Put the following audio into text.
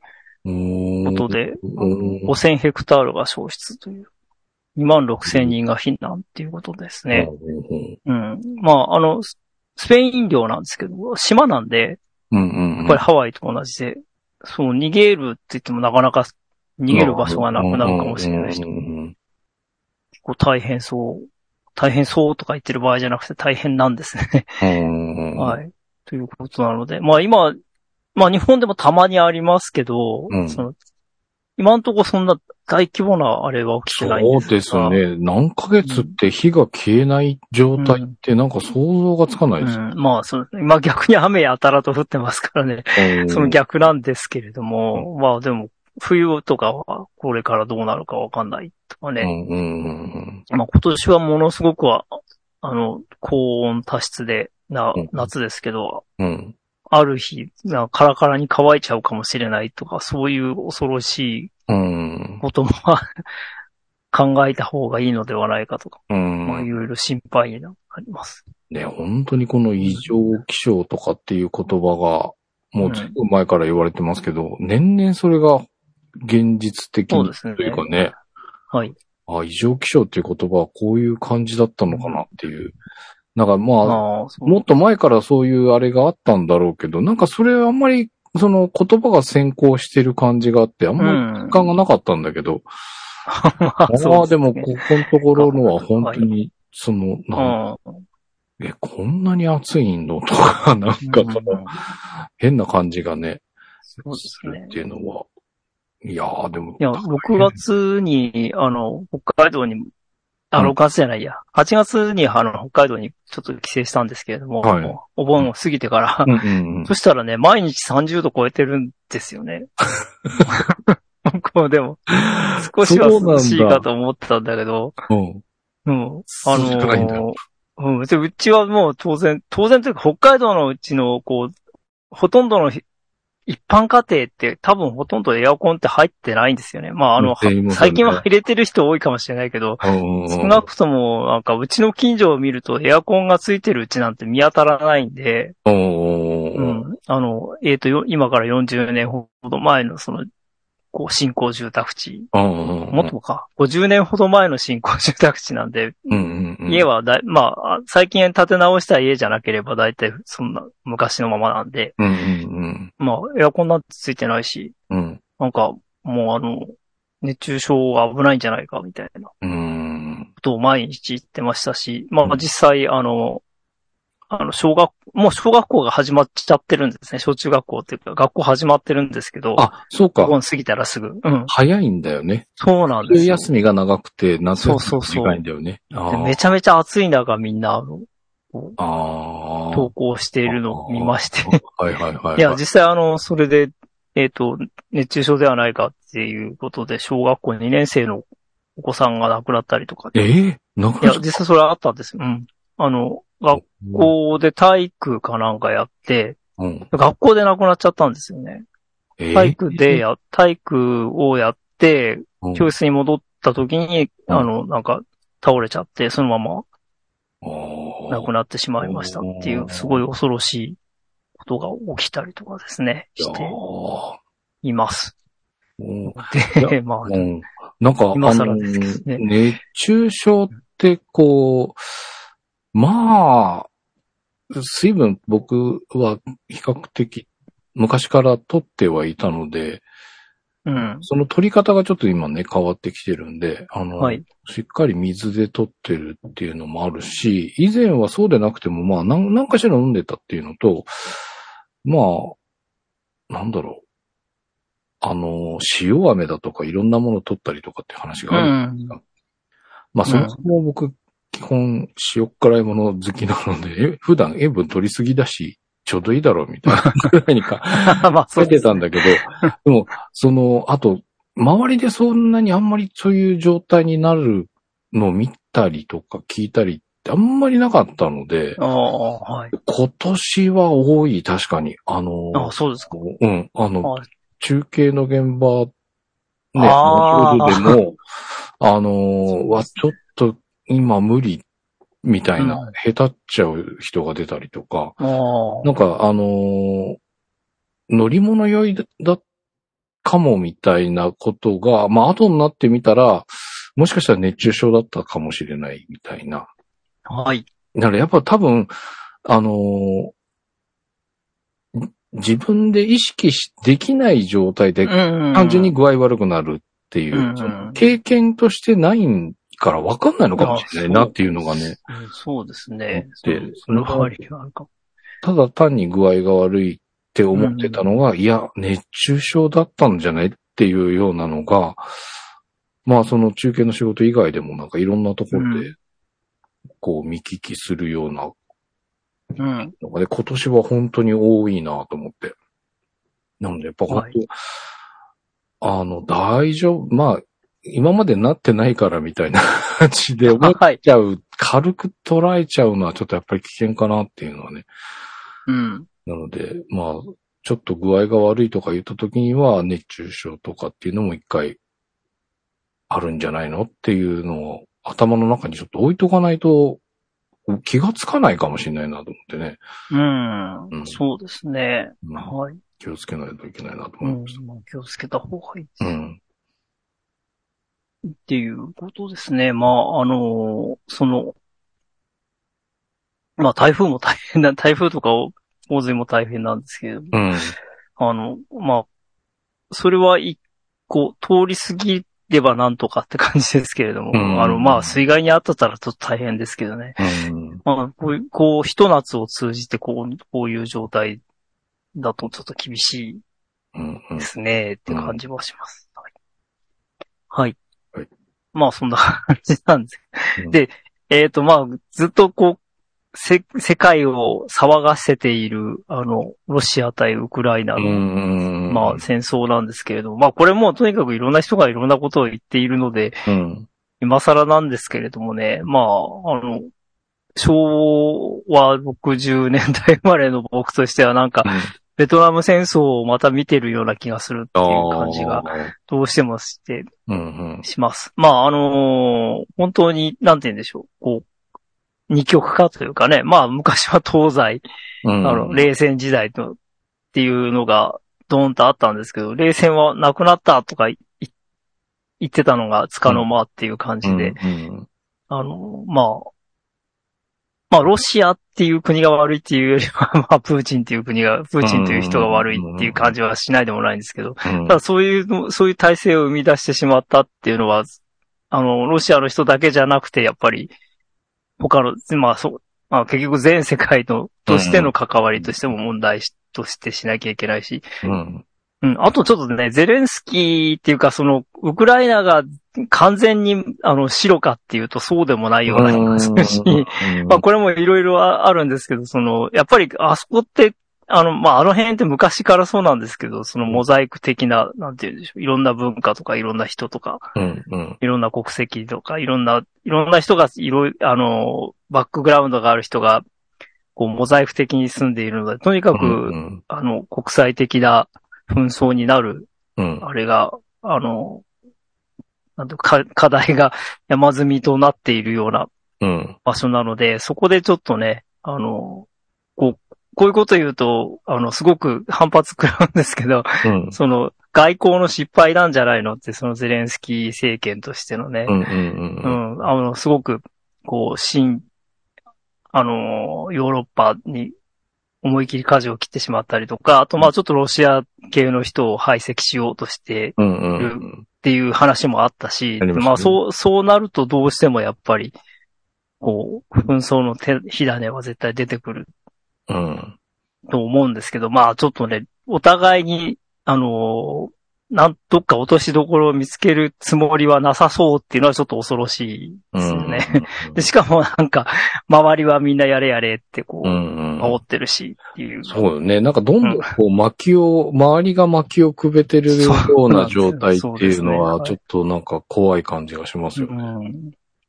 ーんとで、あのうん5000ヘクタールが消失という、2万6000人が避難っていうことですね。うん。まあ、あの、ススペイン領なんですけど、島なんで、うんうんうん。やっぱりハワイと同じで、そう、逃げるって言ってもなかなか逃げる場所がなくなるかもしれないしう、んうんうん結構大変そう。大変そうとか言ってる場合じゃなくて大変なんですね。うんうん。はい。ということなので。まあ今、まあ日本でもたまにありますけど、うんその今んとこそんな大規模なあれは起きてないんそうですがです。ね。何ヶ月って火が消えない状態ってなんか想像がつかなういです。ん、まあそう、今逆に雨やたらと降ってますからね。うんその逆なんですけれども、まあでも、冬とかはこれからどうなるかわかんないとかね。うんうんうんまあ、今年はものすごくは、あの、高温多湿で、なうん、夏ですけど、うん。うん。ある日、なカラカラに乾いちゃうかもしれないとか、そういう恐ろしいうん。ことも考えた方がいいのではないかとか、うんまあ、いろいろ心配になります。ね、本当にこの異常気象とかっていう言葉が、もうずいぶん前から言われてますけど、年々それが現実的そうにですね。というかね、はい。あ異常気象っていう言葉はこういう感じだったのかなっていう。なんかまあ、まあ、そうもっと前からそういうあれがあったんだろうけど、なんかそれはあんまり、その言葉が先行してる感じがあって、あんうまりん実。感がなかったんだけど、 まあ、まそうあでも、こすねこのところのは本当に、その、うなんん。え、こんなに暑いのとか、 なんかその、変な感じがね、そうですするねっ。ていうのは。いやー、でも。いや、6月に、あの、北海道に、あ、うん6月じゃないや、8月に、あの、北海道にちょっと帰省したんですけれども、はいもうお盆を過ぎてから、うんうんうん。そしたらね、毎日30度超えてるんです よね。こうでも、少しは涼しいかと思ってたんだけど、うん。うん。あの涼しくないんだようん。で、うちはもう当然、当然というか北海道のうちの、こう、ほとんどのひ一般家庭って多分ほとんどエアコンって入ってないんですよね。まああの、入っていませんね最近は入れてる人多いかもしれないけど、うんうん少なくともなんかうちの近所を見るとエアコンがついてるうちなんて見当たらないんで、うんうんううん。ん。あの、えっ、と、よ今から40年ほど前のその、構新興住宅地。うんうんうん。もっとか。50年ほど前の新興住宅地なんで、うんうんうん。家はだい、まあ、最近建て直した家じゃなければ大体そんな昔のままなんで、うんうんまあ、エアコンなんてついてないし、うん。うん。なんか、もうあの、熱中症は危ないんじゃないかみたいなこうん。とを毎日言ってましたし、まうあん実際あの、あの、小学、もう小学校が始まっちゃってるんですね。小中学校っていうか、学校始まってるんですけど、あ、そうおか。盆過ぎたらすぐ。うん。早いんだよね。そうなんです冬よ。休みが長くて、夏休そうみそうそうが短いんだよね。あでーめちゃめちゃ暑い中みんな、あの、あー。投稿しているのを見まして。はいはいはいはい。いや、実際あの、それで、えっ、と、熱中症ではないかっていうことで、小学校2年生のお子さんが亡くなったりとか。いええなくなやっ、ちゃっ実際それはあったんですよ。うん。あの、学た校で体育かなんかやって、うん。学校で亡くなっちゃったんですよね。ええ体育でや、体育をやって、教室に戻った時に、うんあの、なんか、倒れちゃって、そのままな亡くなってしまいましたっていおう、ーすごい恐ろしいことが起きたりとかですね、しています。いで、 まあ、うん、なんか、今あ更の、ですけどね熱中症ってこう、まあ、水分僕は比較的昔から取ってはいたので、うん。その取り方がちょっと今ね、変わってきてるんで、あの、はい。しっかり水で取ってるっていうのもあるし、以前はそうでなくても、まあ、なんなんかしら飲んでたっていうのと、まあ、なんだろう。あの、塩飴だとかいろんなもの取ったりとかっていう話うがある。ん。まあ、そもそも僕、基本塩辛いもの好きなので、え普段塩分取りすぎだし、ちょうどいいだろうみたい なぐらいにか まあ、そ出うでてすたん だけど、でも、その、あと、周りでそんなにあんまりそういう状態になるのを見たりとか聞いたりってあんまりなかったので、ああ、はい。今年は多い、確かに。あの、あそうですか。うん、あのあ、中継の現場、ね、あー後ほどで も、あの、は、ちょっと今無理、みたいな、う下手っちゃう人が出たりとか、ああ。なんか、あのー乗り物酔いだだかもみたいなことが、まあ、後になってみたら、もしかしたら熱中症だったかもしれないみたいな。はい。だからやっぱ多分、あのーん自分で意識し、できない状態で単単純に具合悪くなるっていう、うんうんその経験としてないから分かんないのかもしれないなっていうのがね。そうですね。でその代わりがあるかも。ただ単に具合が悪いって思ってたのが、いや、熱中症だったんじゃないっていうようなのが、まあその中継の仕事以外でもなんかいろんなところうで、こう見聞きするようなうん。のがね、今年は本当に多いなと思って。なのでやっぱ本当、はいあの、大丈夫、まあ、今までなってないからみたいな感じで思っはい。ちゃう、軽く捉えちゃうのはちょっとやっぱり危険かなっていうのはね、うん。なので、まあ、ちょっと具合が悪いとか言った時には、熱中症とかっていうのも一回あるんじゃないのっていうのを頭の中にちょっと置いとかないと気がつかないかもしれないなと思ってね。う。うんんそうですね。うんはい。気をつけないといけないなとう思いんまし。まあ気をつけた方がいいた。うん。っていうことですね。まあ、あの、その、まあ、台風も大変な、台風とかを、洪水も大変なんですけれども、うん。あの、まあ、それは一個通り過ぎればなんとかって感じですけれども、うんあの、まあ、水害にあったたらちょっと大変ですけどね。うん。まあ、こういう、こう、ひと夏を通じてこう、こういう状態だとちょっと厳しうん。ういん ですね、って感じはします。はい。ははいい。まあ、そんな感じなんですうんでえっ、と、まあ、ずっとこう、せ、世界を騒がせている、あの、ロシア対ウクライナうの、ん。まあ、戦争なんですけれども、まあ、これもとにかくいろんな人がいろんなことを言っているので、うん。今更なんですけれどもね、まあ、あの、昭和60年代生まれの僕としてはなんか、ベトナム戦争をまた見てるような気がするっていう感じが、どうしてもしてうん。します。まあ、あのー本当に、なんて言うんでしょう、こう、二極化というかね、まあ、昔は東西、うん。あの、レ冷戦時代と、っていうのが、ドーンとあったんですけど、冷戦はなくなったとかいい言ってたのがつかの間っていう感じで、うんあの、まあ、まあ、ロシアっていう国が悪いっていうよりは、まあ、プーチンっていう国が、プーチンという人が悪いっていう感じはしないでもないんですけど、うん ただそういうの、そういう体制を生み出してしまったっていうのは、あの、ロシアの人だけじゃなくて、やっぱり、他の、まあ、そう、まあ、結局全世界の、としての関わりとしても問題しとしてしなきゃいけないし、うんうん、あとちょっとね、ゼレンスキーっていうか、その、ウクライナが完全に、あの、白かっていうとそうでもないような気がするし、うんまあこれもいろいろああるんですけど、その、やっぱりあそこって、あの、まああの辺って昔からそうなんですけど、そのモザイク的な、なんて言うんでしょう、いろんな文化とかいろんな人とか、うんうんいろんな国籍とか、いろんな、いろんな人が、いろい、あの、バックグラウンドがある人が、こう、モザイク的に住んでいるので、とにかく、うんあの、国際的な紛争になるうんあれが、あの、なんとか課題が山積みとなっているようなうん場所なので、そこでちょっとね、あの、こう、こういうこと言うと、あの、すごく反発食らうんですけど、うんその、外交の失敗なんじゃないのって、そのゼレンスキー政権としてのねう、んうんううんん、あの、すごく、こう、新、あの、ヨーロッパに思い切り舵を切ってしまったりとか、あと、まあちょっとロシア系の人を排斥しようとしてうんうんっていう話もあったし、ありましたねまあそう、そうなるとどうしてもやっぱり、こう、紛争の手火種は絶対出てくるうんと思うんですけど、まあちょっとね、お互いに、あのー、なん、どっか落としどころを見つけるつもりはなさそうっていうのはちょっと恐ろしいですよね。で、しかもなんか、周りはみんなやれやれってこうう、んうん煽ってるしっていう。そうよね。なんかどんどんこう薪を、周りが薪をくべてるような状態っていうのは、そうちょっとなんか怖い感じがしますようね。ん